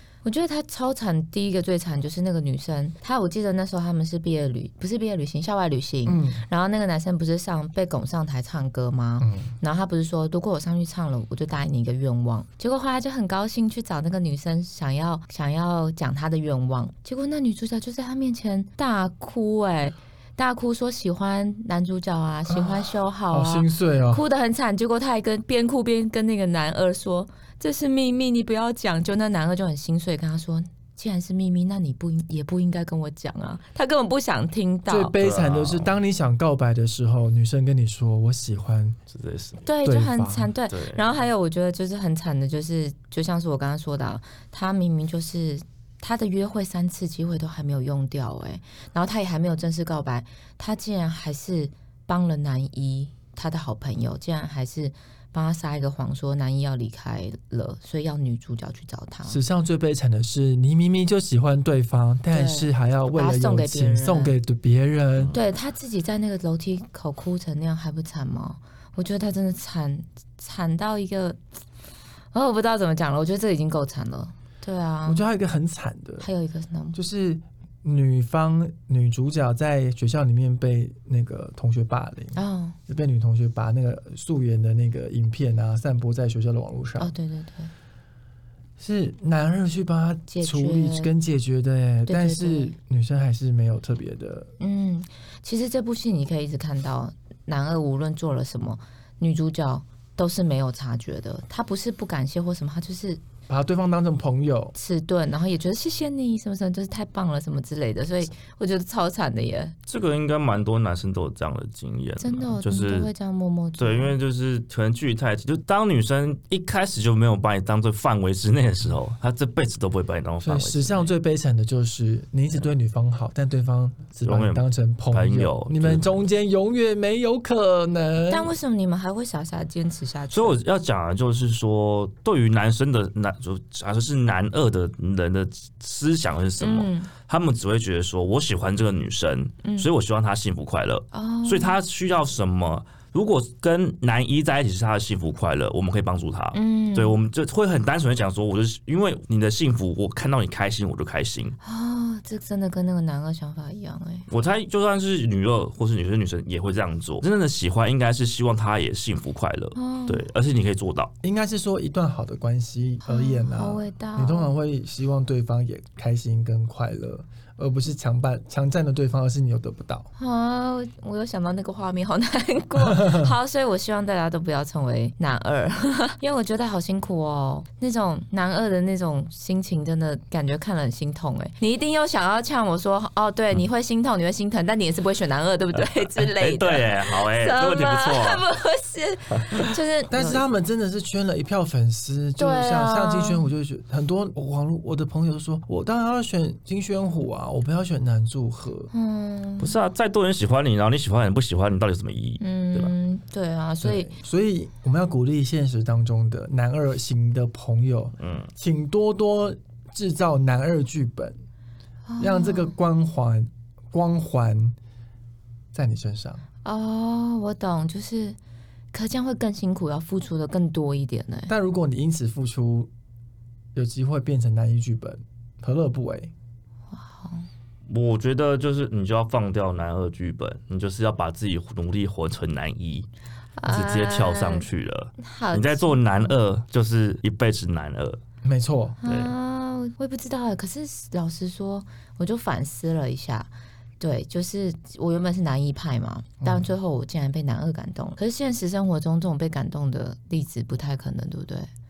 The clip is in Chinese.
我觉得他超惨，第一个最惨就是那个女生，她我记得那时候他们是毕业旅，不是毕业旅行，校外旅行。嗯然后那个男生不是上被拱上台唱歌吗？嗯，然后他不是说，如果我上去唱了，我就答应你一个愿望。结果后来就很高兴去找那个女生，想要想要讲她的愿望。结果那女主角就在他面前大哭、哎，大哭说喜欢男主角啊，喜欢修好好啊，心碎哦。哭得很惨。结果他还跟边哭边跟那个男二说这是秘密，你不要讲。就那男二就很心碎，跟他说。既然是秘密，那你不应也不应该跟我讲啊！他根本不想听到。最悲惨的是，对啊当你想告白的时候，女生跟你说“我喜欢是这是对，对就很方惨。对，对。然后还有，我觉得就是很惨的，就是就像是我刚刚说的啊、他明明就是他的约会三次机会都还没有用掉、欸，然后他也还没有正式告白，他竟然还是帮了男一他的好朋友，竟然还是帮他撒一个谎，说男一要离开了，所以要女主角去找他”。。史上最悲惨的是，你明明就喜欢对方，但是还要为了友情把它送送给给别人。对他自己在那个楼梯口哭成那样，还不惨吗？我觉得他真的惨惨到一个，哦，我不知道怎么讲了。我觉得这已经够惨了。对啊，我觉得还有一个很惨的，还有一个是什么？就是女方女主角在学校里面被那个同学霸凌，哦就被女同学把那个素颜的那个影片啊散播在学校的网络上，啊哦，对对对，是男二去帮她解决处理跟解决的、欸，对但是女生还是没有特别的。嗯，其实这部戏你可以一直看到，男二无论做了什么，女主角都是没有察觉的。他不是不感谢或什么，他就是把对方当成朋友，迟钝，然后也觉得谢谢你什么什么，就是太棒了什么之类的。所以我觉得超惨的耶，这个应该蛮多男生都有这样的经验啊，真的，就你是都会这样默默做。对，因为就是可能距离太近，就当女生一开始就没有把你当做范围之内的时候， 她这辈子都不会把你当做范所围以之内。史上最悲惨的就是你一直对女方好，但对方只把永你远当成朋友，朋友你们中间永远没有可能。但为什么你们还会傻傻坚持下去？所以我要讲的就是说，对于男生的男，就假设是男二的人的思想是什么？嗯他们只会觉得说我喜欢这个女生，嗯所以我希望她幸福快乐，哦，所以她需要什么？如果跟男一在一起是她的幸福快乐，我们可以帮助她。嗯对，我们就会很单纯的讲说，我就是因为你的幸福，我看到你开心我就开心。哦，这真的跟那个男二想法一样哎。我猜就算是女二或是女生女生也会这样做。真正的喜欢应该是希望她也幸福快乐，哦，对，而且你可以做到。应该是说一段好的关系而言哦啦、好伟大哦。啊你通常会希望对方也开心跟快乐，而不是强办强占了对方，而是你又得不到。啊，我又想到那个画面，好难 过。好，所以我希望大家都不要成为男二， 因为我觉得好辛苦哦。那种男二的那种心情，真的感觉看了很心痛哎。你一定又想要呛我说，哦，嗯对，你会心痛，你会心疼，但你也是不会选男二，对不 对？之哎、类的。对，耶，好哎，什这么？问题不错、啊。 不是， 就是，但是他们真的是圈了一票粉丝，就对啊像、像金宣虎，就会觉得很多网络我的朋友说，我当然要选金宣虎啊，我不要选男祝和。嗯不是啊，再多人喜欢你，然后你喜欢的人不喜欢你，到底有什么意义？嗯，对啊，所以对所以我们要鼓励现实当中的男二型的朋友，嗯，请多多制造男二剧本，哦让这个光环光环在你身上。哦，我懂，就是，可这样会更辛苦，要付出的更多一点呢。但如果你因此付出，有机会变成男一剧本，何乐不为？我觉得就是你就要放掉男二剧本，你就是要把自己努力活成男一，直接跳上去了。啊欸好，你在做男二，就是一辈子男二。没错，对啊，我也不知道哎。可是老实说，我就反思了一下，对，就是我原本是男一派嘛，嗯但最后我竟然被男二感动了。可是现实生活中这种被感动的例子不太可能，对不对？